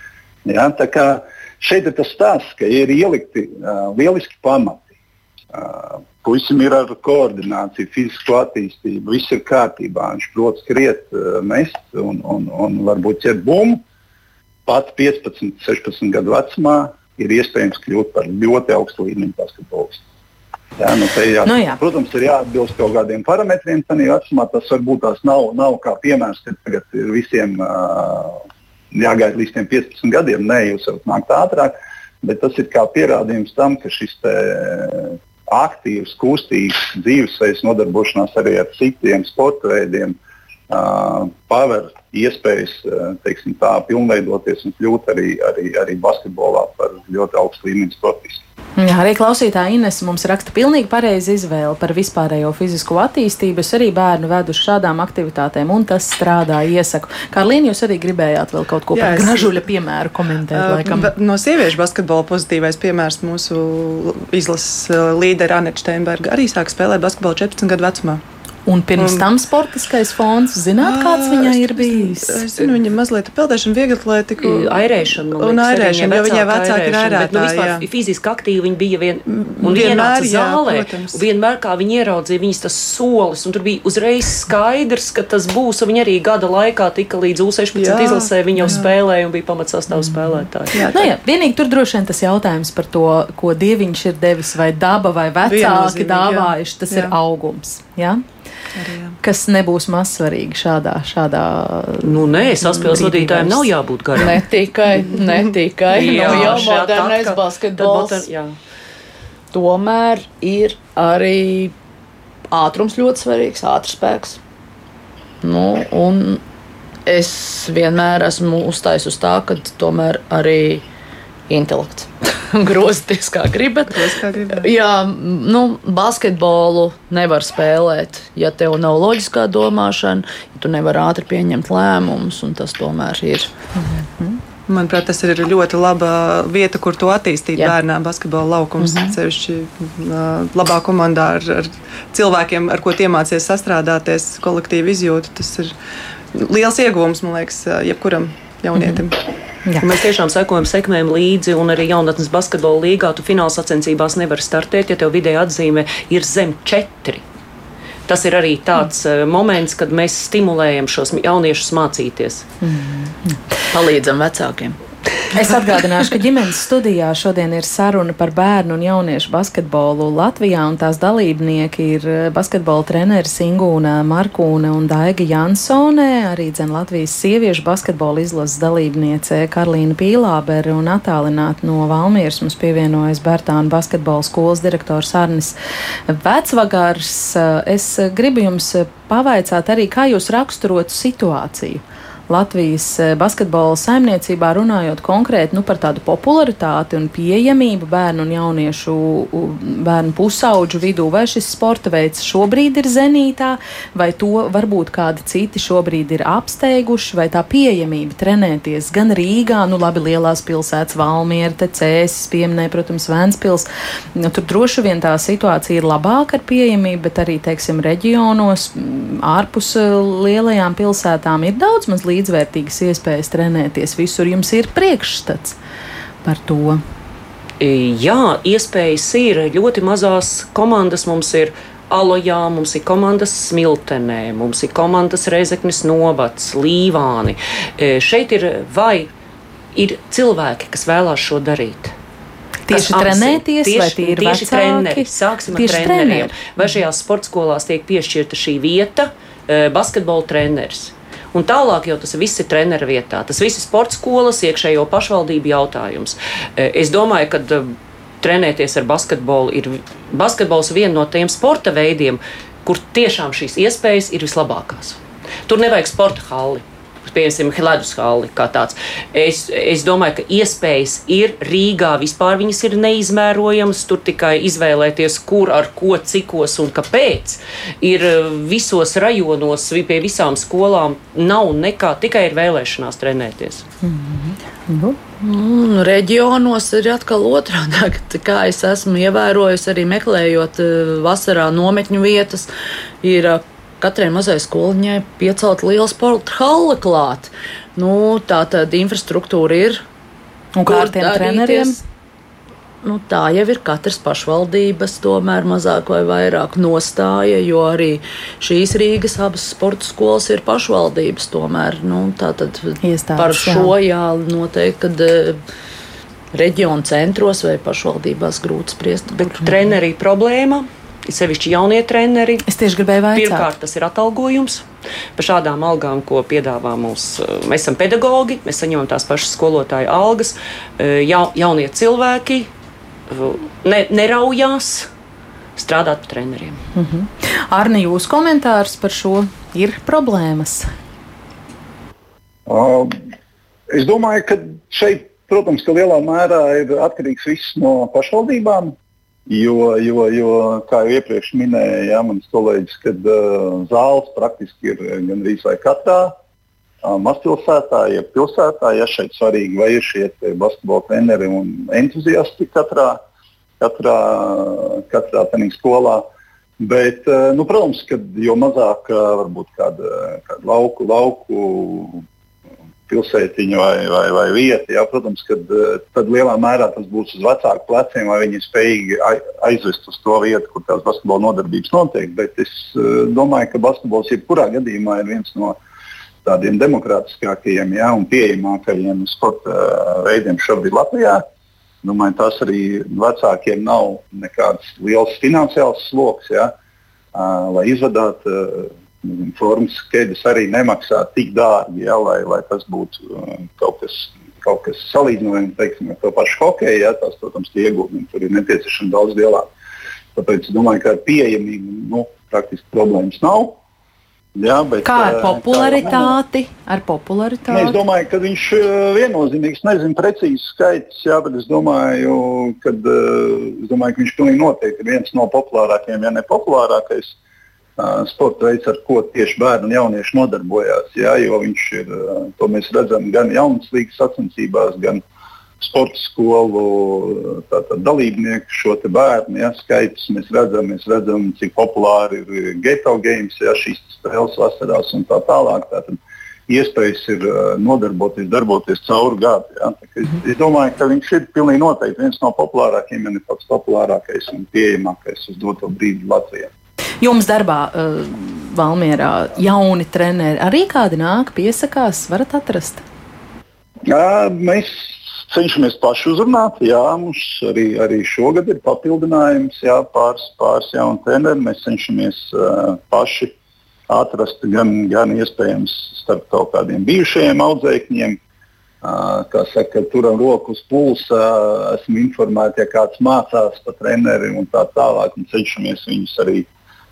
Jā, šeit ir tas stāsts, ka ir ielikti uh, lieliski pamati. Uh, Puisim ir ar koordināciju, fizisko attīstību, viss ir kārtībā. Viņš prot skriet, uh, mest un, un, un varbūt ķert bumbu. Pat 15, 16 gadu vecumā ir iespējams kļūt par ļoti augstu līmeņu basketbolistu. Jā, nu jā, nu jā. Protams, ir jāatbilst kaut kādiem parametriem. Vecumā tas varbūt tās nav, nav kā piemērs, ka tagad ir visiem uh, jāgaida līdz 15 gadiem. Nē, jūs varat nākt ātrāk, bet tas ir kā pierādījums tam, ka šis aktīvs, kustīgs dzīvesveids, nodarbošanās arī ar citiem sporta veidiem, uh, paver iespējas teiksim, tā, pilnveidoties un kļūt arī, arī, arī basketbolā par ļoti augstu līmeņu sportistu. Jā, arī klausītāja Ines mums raksta pilnīgi pareizi izvēle par vispārējo fizisko attīstību. Es arī bērnu vedu uz šādām aktivitātēm, un tas strādā, iesaku. Karlīna, jūs arī gribējāt vēl kaut ko Jā, par gražuļa piemēru komentēt, uh, laikam. No sieviešu basketbola pozitīvais piemērs mūsu izlases līdera Aneča Steinberga arī sāk spēlēt basketbolu 14 gadu vecumā. Un pirms un, tam sportiskais fons, zināt, kāds viņai ir bijis? Es zinu, viņa mazliet peldēšana, vieglatlētiku. Airēšana, un airēšana, jo viņai vecāki ir airētāji. Bet, nu, vispār fiziski aktīvi viņa bija vien, un vienmēr zālē. Jā, vienmēr, kā viņi ieraudzīja viņas tas solis, un tur bija uzreiz skaidrs, ka tas būs, un viņa arī gada laikā tika līdz U16 izlasē, viņa jau jā. spēlēja un bija pamatsastāvu spēlētāji. Jā, nu, jā, vienīgi tur droši vien tas jautājums par to, ko dieviņš ir devis, vai daba vai vecāki dāvājuši, tas jā. ir augums. Ja? Arī, jā. kas nebūs mazsvarīgi šādā. šādā nu, nē, saspēles vadītājiem nav jābūt garam. Ne tikai, ne tikai jā, nu, jau modernais basketbols. Tomēr ir arī ātrums ļoti svarīgs, ātrs spēks. Nu, un es vienmēr esmu uzstājis uz tā, ka tomēr arī intelekts. Grozties kā gribat. Kā gribat. Jā, nu, basketbolu nevar spēlēt, ja tev nav loģiskā domāšana, ja tu nevari ātri pieņemt lēmumus, un tas tomēr ir. Mhm. Manuprāt, tas ir ļoti laba vieta, kur to attīstīt Jā. bērnām. Basketbola laukums, mm -hmm. sevišķi labā komandā ar, ar cilvēkiem, ar ko iemācīties sastrādāties, kolektīvu izjūtu. Tas ir liels ieguvums, man liekas, jebkuram jaunietim. Jā. Mēs tiešām sekojam, sekmējam līdzi, un arī jaunatnes basketbola līgā tu fināla sacensībās nevar startēt, ja tev vidēja atzīme ir zem četri. Tas ir arī tāds mm. moments, kad mēs stimulējam šos jauniešus mācīties. Mm. Palīdzam vecākiem. Es atgādināšu, ka ģimenes studijā šodien ir saruna par bērnu un jauniešu basketbolu Latvijā, un tās dalībnieki ir eh, basketbola treneris Ingūna Markūne un Daiga Jansone, arī dzen Latvijas sieviešu basketbola izlases dalībniece Karlīna Pīlābere un attālināt no Valmieras mums pievienojas Bērtāna basketbola skolas direktors Arnis Vecvagars. Es gribu jums pavaicāt arī, kā jūs raksturotu situāciju Latvijas eh, basketbola saimniecībā runājot konkrēti nu, par tādu popularitāti un pieejamību bērnu un jauniešu bērnu pusauģu vidū, vai šis sporta veids šobrīd ir zenītā, vai to varbūt kādi citi šobrīd ir apsteiguši, vai tā pieejamība trenēties gan Rīgā, nu labi, lielās pilsētas Valmiera, te Cēsis, pieminē, protams, Vēnspils. Nu, tur droši vien tā situācija ir labāka ar pieejamību, bet arī, teiksim, reģionos ārpus eh, lielajām pilsētām ir daudz mazliet līdzvērtīgas iespējas trenēties. Visur jums ir priekšstats par to. E, jā, iespējas ir. Ļoti mazās komandas mums ir. Alojā mums ir komandas Smiltenē, mums ir komandas Reizeknis Novads, Līvāni. E, šeit ir vai ir cilvēki, kas vēlās šo darīt. Tieši trenēties, tieši, vai tie ir tieši vecāki? treneri. Sāksim Tieši ar treneriem. treneri. Vai šajās sporta skolās tiek piešķirta šī vieta, eh, basketbola treneris? Un tālāk jau tas viss ir treneru vietā. Tas viss ir sporta skolas, iekšējo pašvaldību jautājums. Eh, Es domāju, ka eh, trenēties ar basketbolu ir basketbols viena no tiem sporta veidiem, kur tiešām šīs iespējas ir vislabākās. Tur nevajag sporta halli. Piemēram, Hilēdus halli kā tāds. Es, es domāju, ka iespējas ir Rīgā. Vispār viņas ir neizmērojamas. Tur tikai izvēlēties, kur, ar ko, cikos un kāpēc. Ir eh, visos rajonos, pie visām skolām nav nekā, tikai ir vēlēšanās trenēties. Un reģionos ir atkal otrādi. Kā es esmu ievērojis, arī meklējot eh, vasarā nometņu vietas, ir eh, katrai mazai skoliņai piecelt liela sporta halle klāt. Nu, tā tad infrastruktūra ir. Un kā ar tiem treneriem? Nu, tā jau ir katras pašvaldības, tomēr mazāk vai vairāk nostāja, jo arī šīs Rīgas abas sporta skolas ir pašvaldības. Tomēr nu, tad Iestādes, par šo jā, noteikti, kad eh, reģionu centros vai pašvaldībās grūti spriest. Bet trenerī problēma. Sevišķi jaunie treneri. Es tieši gribēju vaicāt. Pirmkārt, tas ir atalgojums. Par šādām algām, ko piedāvā mums, eh, mēs esam pedagoģi, mēs saņemam tās pašas skolotāju algas. Eh, Ja, jaunie cilvēki eh, ne, neraujās strādāt par treneriem. Arni, jūsu komentārs par šo ir problēmas. Uh, Es domāju, ka šeit, protams, ka lielā mērā ir atkarīgs viss no pašvaldībām. Jo, jo, jo kā jau iepriekš minēja jā, mans kolēģis, kad uh, zāles praktiski ir gandrīz vai katrā uh, mazpilsētā, ja pilsētā. Ja šeit svarīgi, vai ir šie basketbola treneri un entuziasti katrā, katrā, katrā skolā. Bet, uh, nu, protams, ka jo mazāk uh, varbūt kāda, kāda lauku, lauku pilsētiņa vai, vai, vai vieta. Jā, protams, kad, eh, tad lielā mērā tas būs uz vecāku pleciem, vai viņi spējīgi ai- aizvest uz to vietu, kur tās basketbola nodarbības notiek. Bet es eh, domāju, ka basketbols jebkurā gadījumā ir viens no tādiem demokrātiskākajiem jā, un pieejamākajiem sporta eh, veidiem šobrīd Latvijā. Domāju, tas arī vecākiem nav nekāds liels finansiāls sloks, jā, lai izvadātu formas ķēdes arī nemaksā tik dārgi, ja, lai, lai tas būtu uh, kaut kas, kaut kas salīdzinājums teiksim, ar to pašu hokeju. Ja, tās, protams, tie ieguldījumi tur ir nepieciešami daudz lielāki. Tāpēc es domāju, ka ar pieejamību nu, praktiski problēmas nav. Ja, bet, Kā ar uh, popularitāti? Ar popularitāti? es domāju, ka viņš uh, viennozīmīgi, es nezinu precīzi skaitļus, jā, bet es domāju, kad, uh, es domāju, ka viņš pilnīgi noteikti ir viens no populārākajiem, ja ne populārākais uh, sporta veids, ar ko tieši bērni un jaunieši nodarbojās. Jā, jo viņš ir, to mēs redzam gan jaunas līgas sacensībās, gan sporta skolu tātad, dalībnieku šo te bērnu ja, skaitus. Mēs redzam, mēs redzam, cik populāri ir geto games, ja, šīs spēles vasarās un tā tālāk. Tātad, Iespējas ir nodarboties, darboties cauri gadu. Ja. Tā kā Es, es domāju, ka viņš ir pilnīgi noteikti viens no populārākajiem, ja ne pats populārākais un pieejamākais uz doto brīdi Latvijā. Jums darbā, uh, Valmierā, jauni treneri arī kādi nāk, piesakās, varat atrast? Jā, mēs cenšamies paši uzrunāt. Jā, mums arī, arī šogad ir papildinājums, jā, pāris, pāris jaunu treneru. Mēs cenšamies uh, paši atrast gan, gan iespējams starp kaut kādiem bijušajiem audzēkņiem. Uh, kā saka, turam roku uz pulsa, esmu informēti, ja kāds mācās par treneri un tā tālāk. Un cenšamies viņus arī,